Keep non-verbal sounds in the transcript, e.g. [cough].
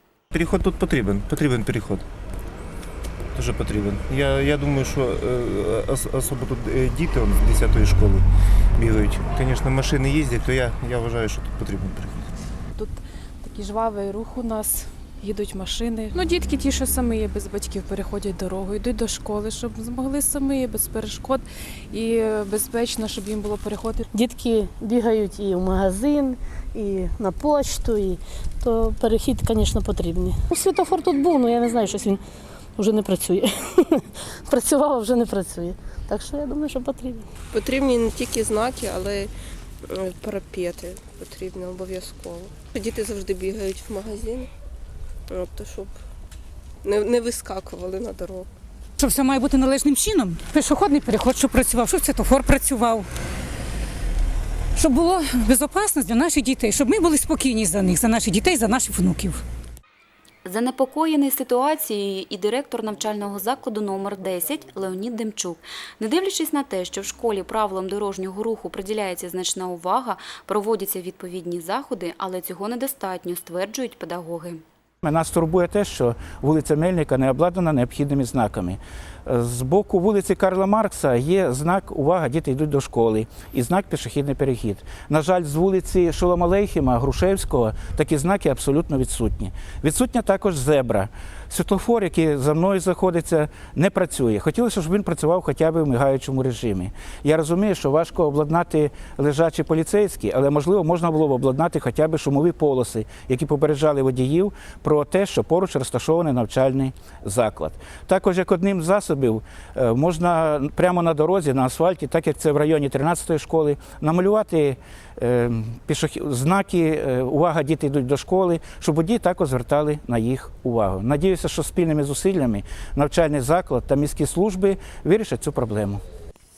Переход тут потрібен, потрібен переход. Дуже потрібен. Я, я думаю, що е, ос- особо тут е, діти он, з 10-ї школи бігають. Звісно, машини їздять, то я, я вважаю, що тут потрібен переход. Тут такий жвавий рух у нас, їдуть машини. Ну, дітки ті, що самі без батьків переходять дорогу, йдуть до школи, щоб змогли самі без перешкод і безпечно, щоб їм було переходити. Дітки бігають і в магазин, і на почту, і то перехід, звісно, потрібний. Ну, Світофор тут був, але я не знаю, щось він вже не працює. [laughs] Працював, а вже не працює. Так що я думаю, що потрібно. Потрібні не тільки знаки, але е, парапети потрібні обов'язково. Діти завжди бігають в магазин, от, то щоб не, не вискакували на дорогу. Що все має бути належним чином. Пішохідний переход, щоб працював, щоб світофор працював. Щоб було безпечність для наших дітей, щоб ми були спокійні за них, за наших дітей, за наших внуків. Занепокоєний ситуацією і директор навчального закладу номер 10 Леонід Демчук. Не дивлячись на те, що в школі правилам дорожнього руху приділяється значна увага, проводяться відповідні заходи, але цього недостатньо, стверджують педагоги. Нас турбує те, що вулиця Мельника не обладнана необхідними знаками. З боку вулиці Карла Маркса є знак Увага, діти йдуть до школи і знак пішохідний перехід. На жаль, з вулиці Шолома Лейхіма, Грушевського такі знаки абсолютно відсутні. Відсутня також зебра. Світлофор, який за мною знаходиться, не працює. Хотілося, щоб він працював хоча б в мигаючому режимі. Я розумію, що важко обладнати лежачі поліцейські, але можливо можна було б обладнати хоча б шумові полоси, які попереджали водіїв про те, що поруч розташований навчальний заклад. Також як одним з засобів е, можна прямо на дорозі, на асфальті, так як це в районі 13-ї школи, намалювати е, знаки е, Увага, діти йдуть до школи, щоб водії також звертали на їх увагу. Надіюся, що спільними зусиллями навчальний заклад та міські служби вирішать цю проблему.